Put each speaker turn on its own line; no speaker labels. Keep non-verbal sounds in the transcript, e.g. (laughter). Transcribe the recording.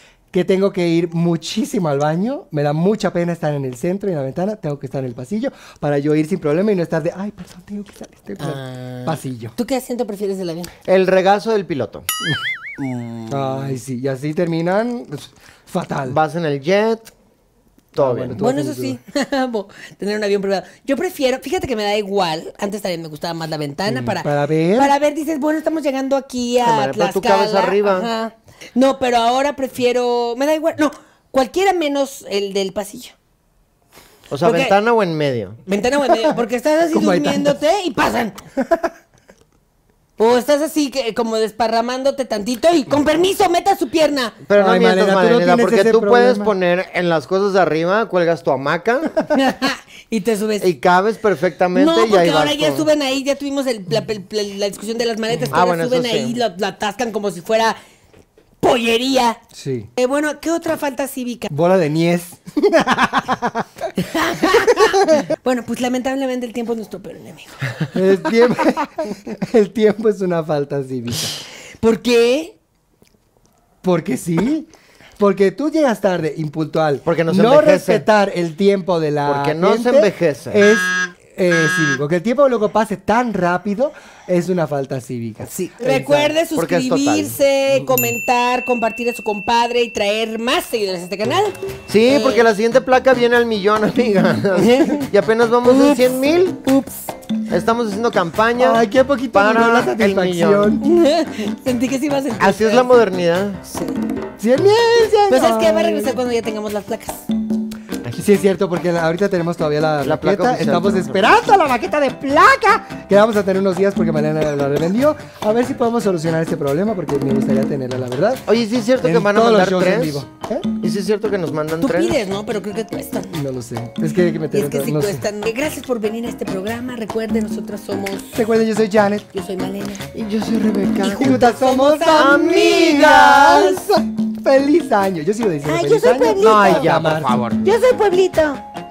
que tengo que ir muchísimo al baño, me da mucha pena estar en el centro y en la ventana, tengo que estar en el pasillo para yo ir sin problema y no estar de, ay, perdón, tengo que salir, tengo que
Ah.
salir". Pasillo.
¿Tú qué asiento prefieres del avión?
El regazo del piloto.
Ay, sí, y así terminan pues, fatal.
Vas en el jet. Todo bien.
Ah, bueno, Tú
Bueno,
haces
eso
el
sí, (laughs) amo tener un avión privado. Yo prefiero, fíjate que me da igual. Antes también me gustaba más la ventana para,
para ver.
Para ver, dices, bueno, estamos llegando aquí a
Cámara, pero tú
Tlaxcala.
cabes arriba.
Ajá. No, pero ahora prefiero, me da igual. No, cualquiera menos el del pasillo.
O sea,
Porque-
ventana o en medio.
Ventana o en medio, porque estás así
Como hay
durmiéndote y pasan. O estás así que, como desparramándote tantito y con permiso, meta su pierna. (laughs)
Pero no
Ay,
mientas,
Malena, tú no
Marinela,
tienes
porque
ese
tú puedes
problema.
poner en las cosas de arriba, cuelgas tu
(laughs)
hamaca
y te subes.
y cabes perfectamente
No,
y ahí
porque
vas
ahora ya
tú.
suben ahí, ya tuvimos el- la, pel- la- la discusión de las maletas, que
Ah,
ahora
bueno,
suben
eso sí.
ahí, lo, lo atascan como si fuera pollería.
Sí.
Eh, bueno, ¿qué otra falta
(laughs)
cívica?
Bola de niez.
Bueno, pues lamentablemente el tiempo es nuestro peor enemigo.
(laughs) El tiempo, el tiempo es una falta cívica.
¿Por qué?
Porque sí. Porque tú llegas tarde, impuntual.
Porque no se
No
envejece.
respetar el tiempo de la
Porque no se
gente
envejece.
Es eh, cívico. Que el tiempo luego pase tan rápido es una falta cívica.
Sí.
Pensar.
Recuerde
Porque es total.
suscribirse, comentar, compartir a su compadre y traer más seguidores a este canal. (laughs)
Eh.
Sí, porque la siguiente placa viene al millón, (laughs) amiga. y apenas vamos en 100 mil.
Ups.
Estamos haciendo campaña.
Ay, qué poquito duró la
para el millón.
satisfacción.
Sentí que sí ibas a sentir.
Así es la modernidad.
Cien mil, cien
Pues es que va a
mil.
regresar cuando ya tengamos las placas.
Sí, es cierto, porque la- ahorita tenemos todavía la,
La placa
plaqueta.
oficial,
Estamos
¿no?
esperando la maqueta de placa. Que vamos a tener unos días porque mañana la revendió. A ver si podemos solucionar este problema porque me gustaría tenerla, la verdad.
Oye, ¿sí es cierto que
En
van a
todos los
mandar
shows en
tres?
vivo. ¿Eh?
¿Y sí es cierto que nos mandan
Tú
tres?
pides, ¿no? Pero creo que cuestan.
No lo sé. Es que hay que
Y
meter
es que
otra-
sí
no sé.
cuestan. Eh, Gracias por venir a este programa. Recuerden, nosotros somos.
Recuerden, Este yo soy Janet.
Yo soy Malena.
Y yo soy Rebeca.
Y juntas somos amigas.
amigas.
¡Feliz año! Yo sigo diciendo
Ay, yo
feliz
soy
año.
pueblito.
No, ay, ya, por
Marzo.
favor.
Yo soy Pueblito.